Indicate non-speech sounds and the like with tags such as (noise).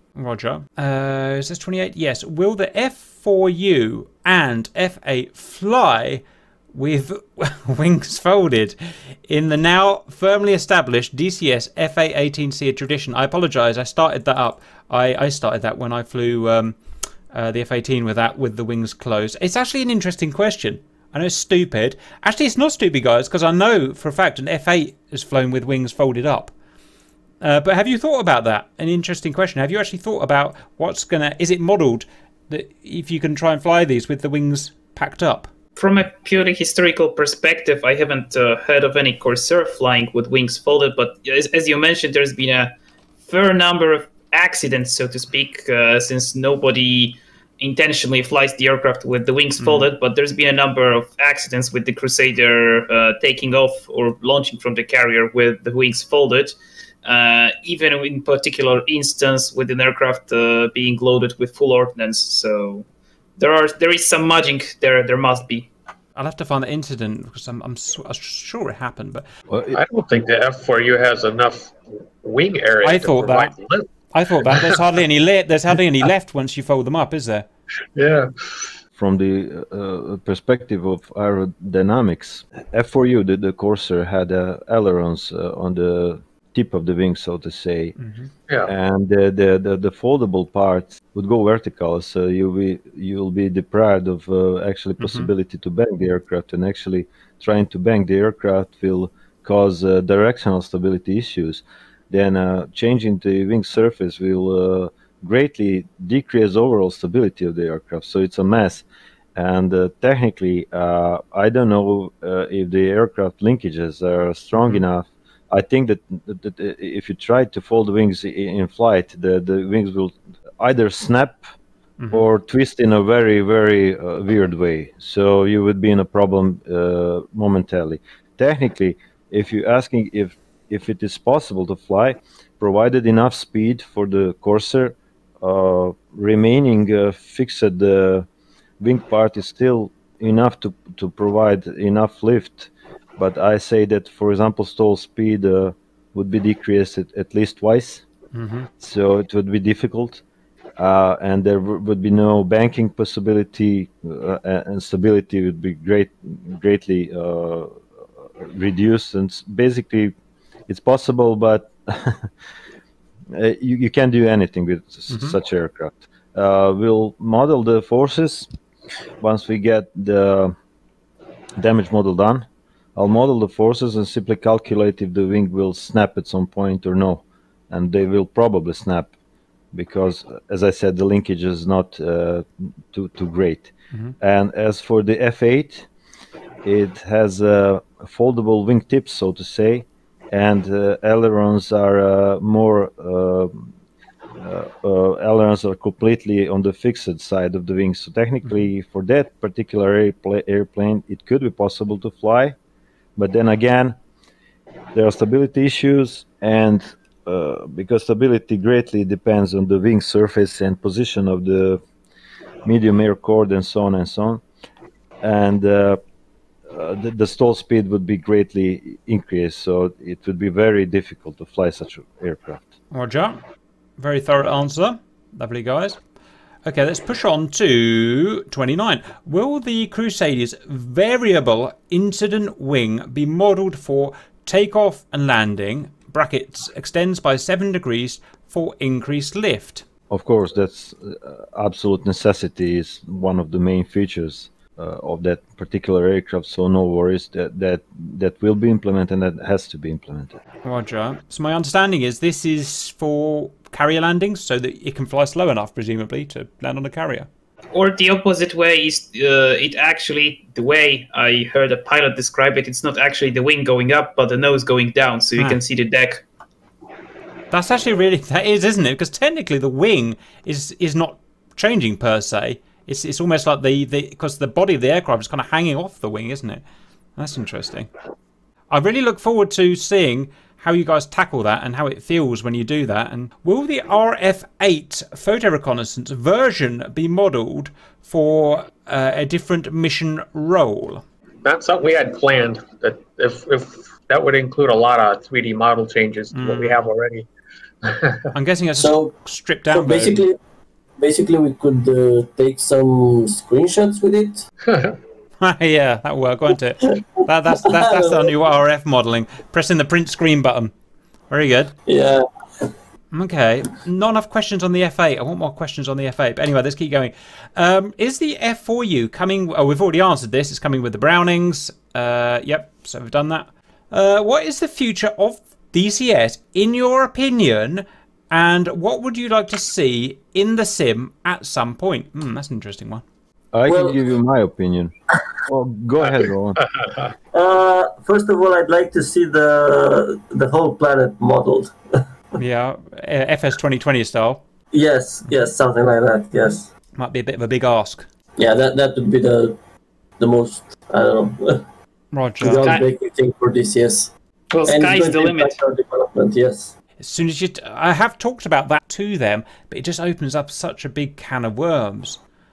Roger. Uh, is this 28? Yes. Will the F4U and F8 fly with (laughs) wings folded in the now firmly established DCS FA18C tradition? I apologize. I started that up. I, I started that when I flew um, uh, the F18 with that with the wings closed. It's actually an interesting question. I know it's stupid. Actually, it's not stupid, guys, because I know for a fact an F8 has flown with wings folded up. Uh, but have you thought about that? An interesting question. Have you actually thought about what's gonna? Is it modelled that if you can try and fly these with the wings packed up? From a purely historical perspective, I haven't uh, heard of any Corsair flying with wings folded, but as, as you mentioned, there's been a fair number of accidents, so to speak, uh, since nobody intentionally flies the aircraft with the wings folded, but there's been a number of accidents with the Crusader uh, taking off or launching from the carrier with the wings folded. Uh, even in particular instance with an aircraft uh, being loaded with full ordnance, so there are there is some mudging there. There must be. I'll have to find the incident because I'm, I'm, s- I'm sure it happened, but I don't think the F4U has enough wing area I thought that. lift. I thought that there's hardly any le- there's hardly any left once you fold them up, is there? Yeah. from the uh, perspective of aerodynamics, F4U, the, the Corsair, had uh, ailerons uh, on the tip of the wing, so to say, Yeah. and the, the, the, the foldable part would go vertical, so you'll be you'll be deprived of uh, actually possibility to bang the aircraft, and actually trying to bang the aircraft will cause uh, directional stability issues. Then uh, changing the wing surface will uh, greatly decrease overall stability of the aircraft, so it's a mess. And uh, technically, uh, I don't know uh, if the aircraft linkages are strong enough. I think that, that, that if you try to fold the wings in flight, the, the wings will either snap or twist in a very, very uh, weird way. So you would be in a problem uh, momentarily. Technically, if you're asking if if it is possible to fly, provided enough speed for the Corsair, uh, remaining uh, fixed uh, wing part is still enough to to provide enough lift. But I say that, for example, stall speed uh, would be decreased at, at least twice, so it would be difficult. Uh, and there w- would be no banking possibility, uh, and stability would be great, greatly uh, reduced. And basically, it's possible, but (laughs) uh, you, you can't do anything with s- such aircraft. Uh, we'll model the forces once we get the damage model done. I'll model the forces and simply calculate if the wing will snap at some point or no. And they will probably snap because, as I said, the linkage is not uh, too, too great. And as for the F8, it has uh, foldable wing tips, so to say, and uh, ailerons are uh, more. Uh, uh, uh, ailerons are completely on the fixed side of the wings. So technically, for that particular airpla- airplane, it could be possible to fly. But then again, there are stability issues, and uh, because stability greatly depends on the wing surface and position of the medium air chord and so on and so on, and uh, uh, the, the stall speed would be greatly increased, so it would be very difficult to fly such an aircraft. Roger. Very thorough answer. Lovely, guys. Okay, let's push on to 29. Will the Crusaders variable incident wing be modelled for takeoff and landing? Brackets extends by 7 degrees for increased lift. Of course, that's uh, absolute necessity is one of the main features uh, of that particular aircraft. So no worries that that that will be implemented and that has to be implemented. Roger. So my understanding is this is for carrier landings so that it can fly slow enough, presumably, to land on a carrier. Or the opposite way is uh, it actually the way I heard a pilot describe it. It's not actually the wing going up, but the nose going down, so you Ah. can see the deck. That's actually really (laughs) that is, isn't it? Because technically the wing is is not changing per se. It's it's almost like the the because the body of the aircraft is kind of hanging off the wing, isn't it? That's interesting. I really look forward to seeing how you guys tackle that and how it feels when you do that. And will the RF8 photo reconnaissance version be modelled for uh, a different mission role? That's something we had planned. That if if that would include a lot of 3D model changes to what we have already. I'm guessing it's So, stripped down. so down. basically, basically we could uh, take some screenshots with it. (laughs) (laughs) yeah, that'll work, won't it? That, that's that, that's our new RF modeling. Pressing the print screen button. Very good. Yeah. Okay, not enough questions on the F8. I want more questions on the F8. But anyway, let's keep going. Um, is the F4U coming? Oh, we've already answered this. It's coming with the Brownings. Uh, yep, so we've done that. Uh, what is the future of DCS in your opinion? And what would you like to see in the sim at some point? Hmm, that's an interesting one. I Well- can give you my opinion. Well, go ahead, Roland. (laughs) Uh, first of all, I'd like to see the the whole planet modeled. (laughs) Yeah, uh, FS 2020 style. yes, yes, something like that. Yes. Might be a bit of a big ask. Yeah, that that would be the the most I don't know (laughs) Roger. groundbreaking thing for DCS. Well, And sky's the limit. development. Yes. As soon as you, t- I have talked about that to them, but it just opens up such a big can of worms